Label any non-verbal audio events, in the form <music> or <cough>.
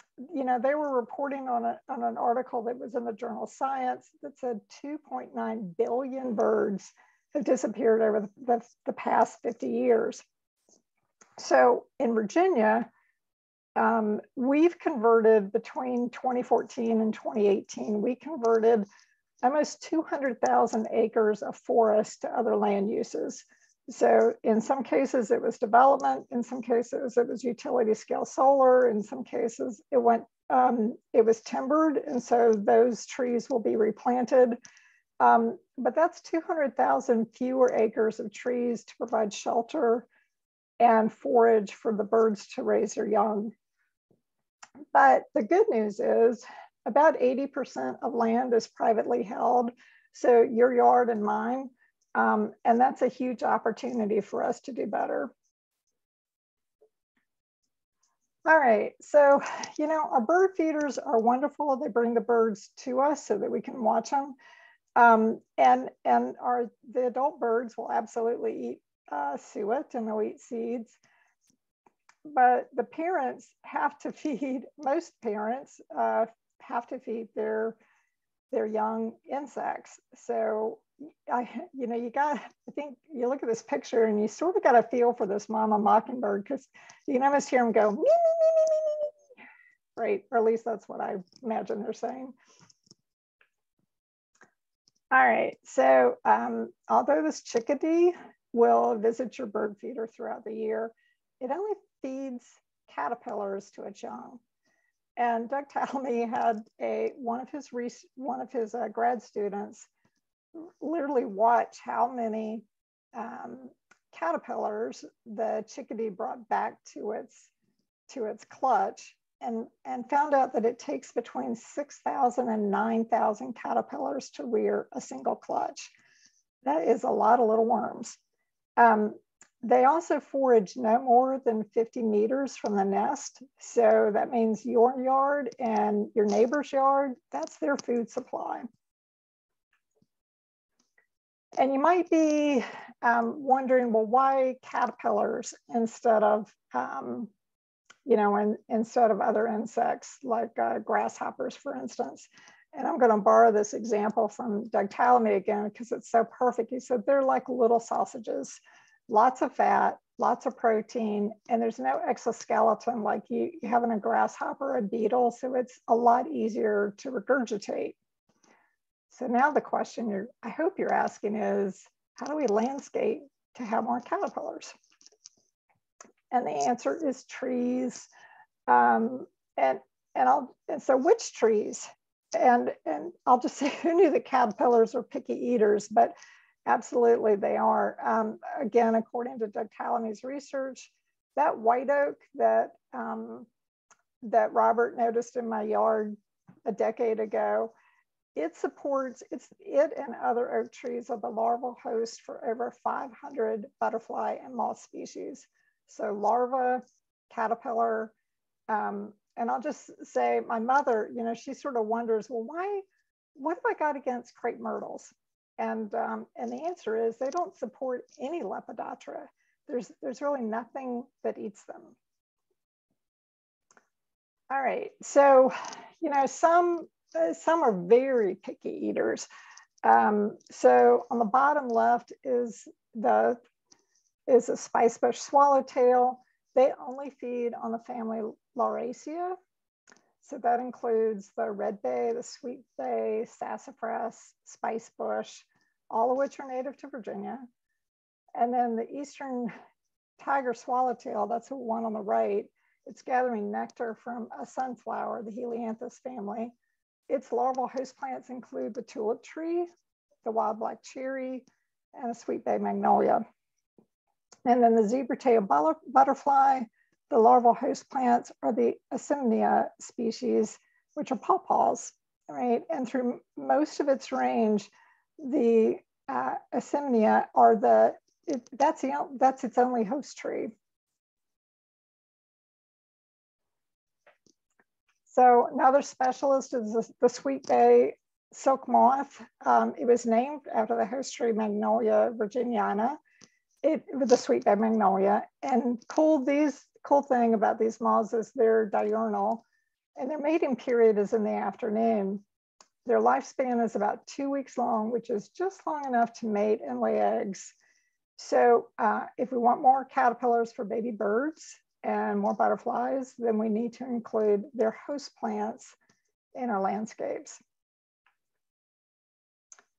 you know, they were reporting on, a, on an article that was in the journal Science that said 2.9 billion birds have disappeared over the, the, the past 50 years. So in Virginia, um, we've converted between 2014 and 2018, we converted almost 200,000 acres of forest to other land uses. So in some cases it was development, in some cases it was utility scale solar, in some cases it went, um, it was timbered, and so those trees will be replanted. Um, but that's 200,000 fewer acres of trees to provide shelter and forage for the birds to raise their young. But the good news is about 80% of land is privately held. So your yard and mine um, and that's a huge opportunity for us to do better. All right, so, you know, our bird feeders are wonderful. They bring the birds to us so that we can watch them. Um, and and our the adult birds will absolutely eat uh, suet and they'll eat seeds. But the parents have to feed, most parents uh, have to feed their, their young insects. So I, you know, you got, I think you look at this picture and you sort of got a feel for this mama mockingbird because you can almost hear them go, me, me, me, me, me, me. Right. Or at least that's what I imagine they're saying. All right. So um, although this chickadee will visit your bird feeder throughout the year, it only feeds caterpillars to its young. And Doug Tallamy had a one of his one of his uh, grad students literally watch how many um, caterpillars the chickadee brought back to its to its clutch and, and found out that it takes between 6,000 and 9,000 caterpillars to rear a single clutch. That is a lot of little worms. Um, they also forage no more than 50 meters from the nest. So that means your yard and your neighbor's yard, that's their food supply. And you might be um, wondering, well, why caterpillars instead of, um, you know, in, instead of other insects like uh, grasshoppers, for instance. And I'm going to borrow this example from Doug Tallamy again because it's so perfect. He said they're like little sausages, lots of fat, lots of protein, and there's no exoskeleton like you, you have in a grasshopper a beetle. So it's a lot easier to regurgitate. So now the question you're, I hope you're asking is, how do we landscape to have more caterpillars? And the answer is trees. Um, and, and, I'll, and so which trees? And, and I'll just <laughs> say, who knew that caterpillars are picky eaters? But absolutely they are. Um, again, according to Doug Tallamy's research, that white oak that, um, that Robert noticed in my yard a decade ago, it supports, it's, it and other oak trees are the larval host for over 500 butterfly and moth species. So larva, caterpillar, um, and I'll just say my mother, you know, she sort of wonders, well, why, what have I got against crepe myrtles? And, um, and the answer is they don't support any Lepidoptera. There's, there's really nothing that eats them. All right, so, you know, some some are very picky eaters. Um, so on the bottom left is the is a spicebush swallowtail. They only feed on the family Lauraceae. So that includes the red bay, the sweet bay, sassafras, spicebush, all of which are native to Virginia. And then the eastern tiger swallowtail, that's the one on the right, it's gathering nectar from a sunflower, the Helianthus family. Its larval host plants include the tulip tree, the wild black cherry, and a sweet bay magnolia. And then the zebra tail butterfly, the larval host plants are the Asimina species, which are pawpaws, right? And through most of its range, the uh, Asimina are the, it, that's, the, that's its only host tree. So another specialist is the, the Sweet Bay silk moth. Um, it was named after the host tree Magnolia virginiana, it, with the Sweet Bay magnolia. And cool, these cool thing about these moths is they're diurnal and their mating period is in the afternoon. Their lifespan is about two weeks long, which is just long enough to mate and lay eggs. So uh, if we want more caterpillars for baby birds, and more butterflies, then we need to include their host plants in our landscapes.